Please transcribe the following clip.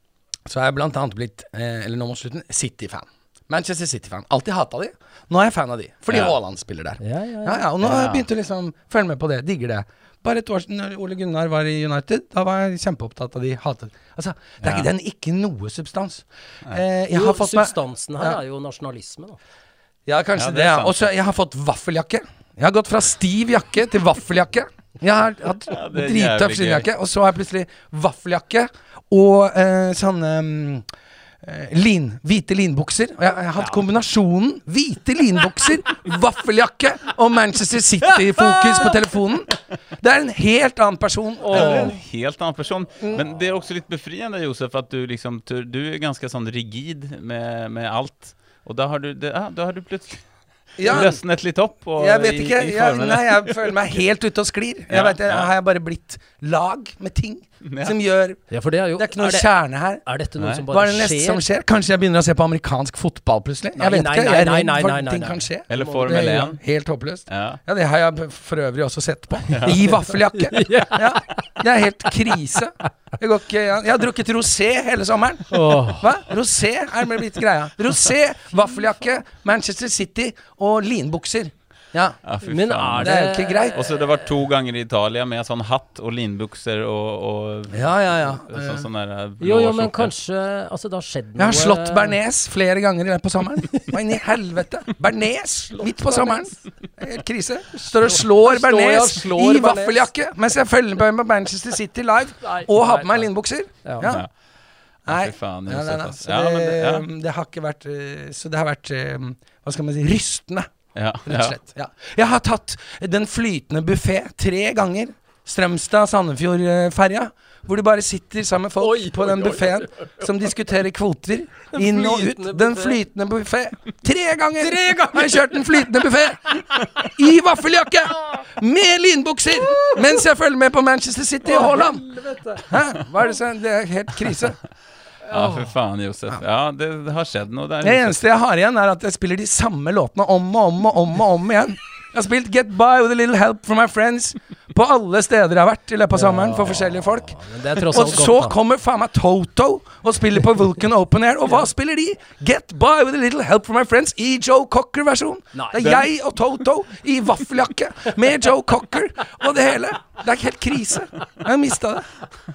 så er jeg blant annet blitt, eh, eller nå mot slutten, City-fan. Manchester City-fan. Alltid hata de. Nå er jeg fan av de, fordi Ja. Haaland spiller der. Ja, ja, ja. ja, Og nå har jeg begynt å liksom følge med på det. Digger det. Bare et år siden når Ole Gunnar var i United, da var jeg kjempeopptatt av de. Hatet Altså, det er ikke den ikke noe substans. Eh, jeg Jo, har fått meg substansen her Ja. er jo nasjonalisme, da. Ja, kanskje Ja, det det. er ja. sant. Og så jeg har fått vaffeljakke. Jeg har gått fra stiv jakke til vaffeljakke. Jeg har hatt det er drita jævlig skinnjakke, og så har jeg plutselig vaffeljakke og eh, sånne mm, eh, lin, hvite linbukser. Og jeg, jeg har hatt kombinasjonen hvite linbukser, vaffeljakke og Manchester City-fokus på telefonen. Det er en helt annen person. Ja, Og det er en helt annen person. Men Mm. det er også litt befriende, Josef, at du liksom Du du er ganske sånn rigid med, med alt. Og da har du, det, ja, da har du plutselig ja, løsnet litt opp. Og, jeg vet i- ikke. i Jeg, formene. nei, jeg føler meg helt ute og sklir. Jeg Ja, vet, jeg, ja. har jeg bare blitt lag med ting Ja. som gjør Ja, for det er jo Det er ikke noe er, det, kjerne her. er dette noe Nei. som Hva bare er det neste skjer? som skjer? Kanskje jeg begynner å se på amerikansk fotball plutselig? Nei, jeg vet ikke. nei, Jeg er nei, redd nei, for nei, at nei, ting nei. kan skje. Eller Det Formel er 1. helt håpløst. Ja. Ja. det har jeg for øvrig også sett på. I vaffeljakke. Ja, det er helt krise. Jeg, går ikke, jeg, jeg har drukket rosé hele sommeren. Åh. Hva? Rosé er med blitt greia. Rosé, vaffeljakke, Manchester City og linbukser. Ja. Ja, fy Men faen. Det er det er jo ikke greit. Og så det var to ganger i Italia med sånn hatt og linbukser og, og Ja, ja, ja. sånn, sånn der eh, blå Jo, jo, men skjorte. kanskje Altså, det har skjedd noe Jeg har slått bearnés flere ganger i løpet av sommeren. Hva inn i helvete? Bearnés midt på sommeren. Helt krise. Står og slår Står jeg og bearnés slår i bearnés. vaffeljakke mens jeg følger med på Manchester City live Nei, og har nei, på meg nei. linbukser. Ja. Ja. Ja. Nei. Fy faen, Nei, nei, nei. Josef, ass. Så Ja, men det, det- um, det har ikke vært uh, Så det har vært um, Hva skal man si rystende, Ja, rett og ja. slett. Ja. Jeg har tatt den flytende buffé tre ganger. Strømstad-Sandefjord-ferja. Hvor du bare sitter sammen med folk Oi, på oi, den oi, buffeen som diskuterer kvoter inn og ut. flytende Den buffet. flytende buffé. Tre ganger har jeg kjørt den flytende buffé i vaffeljakke! Med linbukser! Mens jeg følger med på Manchester City og Haaland. Hæ? Hva er det som Det er helt krise. ja, for faen, Josef. Ja, det har skjedd noe der. Det Josef. eneste jeg har igjen, er at jeg spiller de samme låtene om og om og om og om igjen. Jeg har spilt Get By With A Little Help From My Friends på alle steder jeg har vært i løpet av sommeren for forskjellige folk. Ja, men det er tross Og alt så godt, da. kommer faen meg Toto og spiller på Vulcan Open Air. Og hva spiller de? Get By With A Little Help From My Friends i Joe Cocker-versjon. Nei. Det er jeg og Toto i vaffeljakke med Joe Cocker og det hele. Det er helt krise. Jeg har mista det.